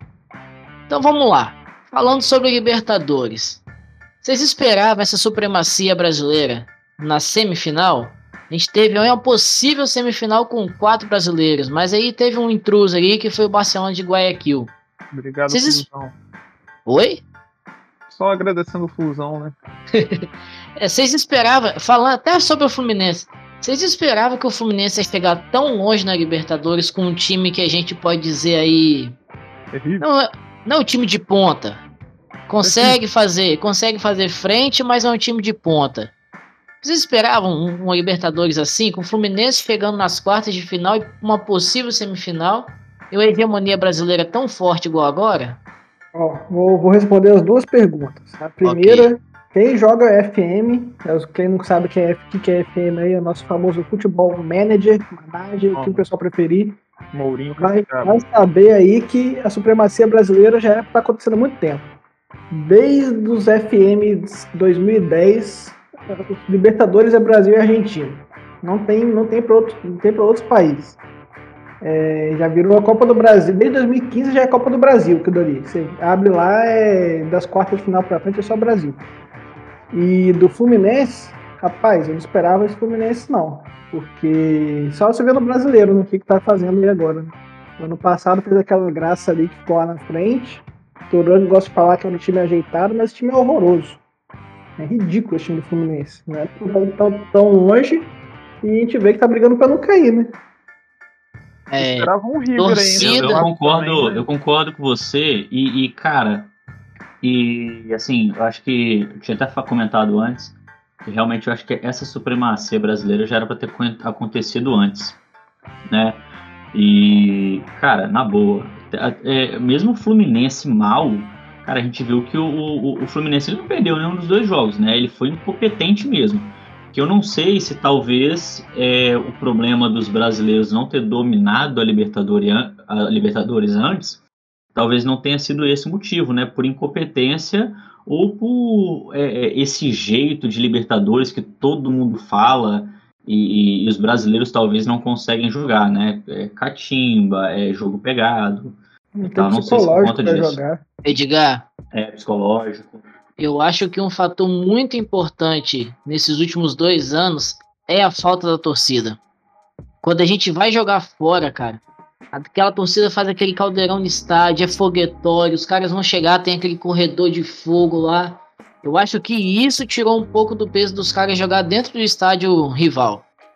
Então vamos lá. Falando sobre Libertadores. Vocês esperavam essa supremacia brasileira na semifinal? A gente teve uma possível semifinal com quatro brasileiros, mas aí teve um intruso ali que foi o Barcelona de Guayaquil. Obrigado, Vocês. Oi? Só agradecendo o Fusão, né? É, Vocês esperavam, falando até sobre o Fluminense, vocês esperavam que o Fluminense ia chegar tão longe na Libertadores com um time que a gente pode dizer aí. Terrível. Não, é- não é um time de ponta. Consegue fazer, consegue fazer frente, mas é um time de ponta. Vocês esperavam um, uma Libertadores assim, com o Fluminense chegando nas quartas de final e uma possível semifinal? E uma hegemonia brasileira tão forte igual agora? Ó, vou, vou responder as duas perguntas. A primeira, quem joga FM, é, quem não sabe quem é, o que é FM aí, é o nosso famoso futebol manager, manager, o que o pessoal preferir, Mourinho vai, vai saber aí que a supremacia brasileira já está acontecendo há muito tempo. Desde os FM 2010, Libertadores é Brasil e Argentina. Não tem, não tem para outros, não tem para outros países. É, já virou a Copa do Brasil. Desde 2015 já é Copa do Brasil, que dali. Você abre lá, é, das quartas de final para frente é só Brasil. E do Fluminense, rapaz, eu não esperava esse Fluminense não. Porque só você vê no brasileiro, no que, que tá fazendo aí agora. Né? Ano passado fez aquela graça ali que ficou lá na frente. Torano gosta de falar que é um time ajeitado, mas esse time é horroroso. É ridículo esse time do Fluminense. Não é tão, tão, tão longe e a gente vê que tá brigando pra não cair, né? É, Esperava um River torcida. ainda. Eu, eu lá concordo, também, né? eu concordo com você e, e, cara, e assim, eu acho que eu tinha até comentado antes que realmente eu acho que essa supremacia brasileira já era para ter acon- acontecido antes, né? E, cara, na boa, é, é, mesmo o Fluminense mal, cara, a gente viu que o, o, o Fluminense ele não perdeu nenhum dos dois jogos, né? Ele foi incompetente mesmo. Que eu não sei se talvez é, o problema dos brasileiros não ter dominado a Libertadores, a Libertadores antes, talvez não tenha sido esse o motivo, né? Por incompetência ou por é, é, esse jeito de Libertadores que todo mundo fala e, e os brasileiros talvez não conseguem jogar, né? É catimba, é jogo pegado, Não Então, não sei se por conta disso. jogar. Edgar, é psicológico. Eu acho que um fator muito importante nesses últimos dois anos é a falta da torcida. Quando a gente vai jogar fora, cara, aquela torcida faz aquele caldeirão no estádio, é foguetório, os caras vão chegar, tem aquele corredor de fogo lá. Eu acho que isso tirou um pouco do peso dos caras jogar dentro do estádio rival.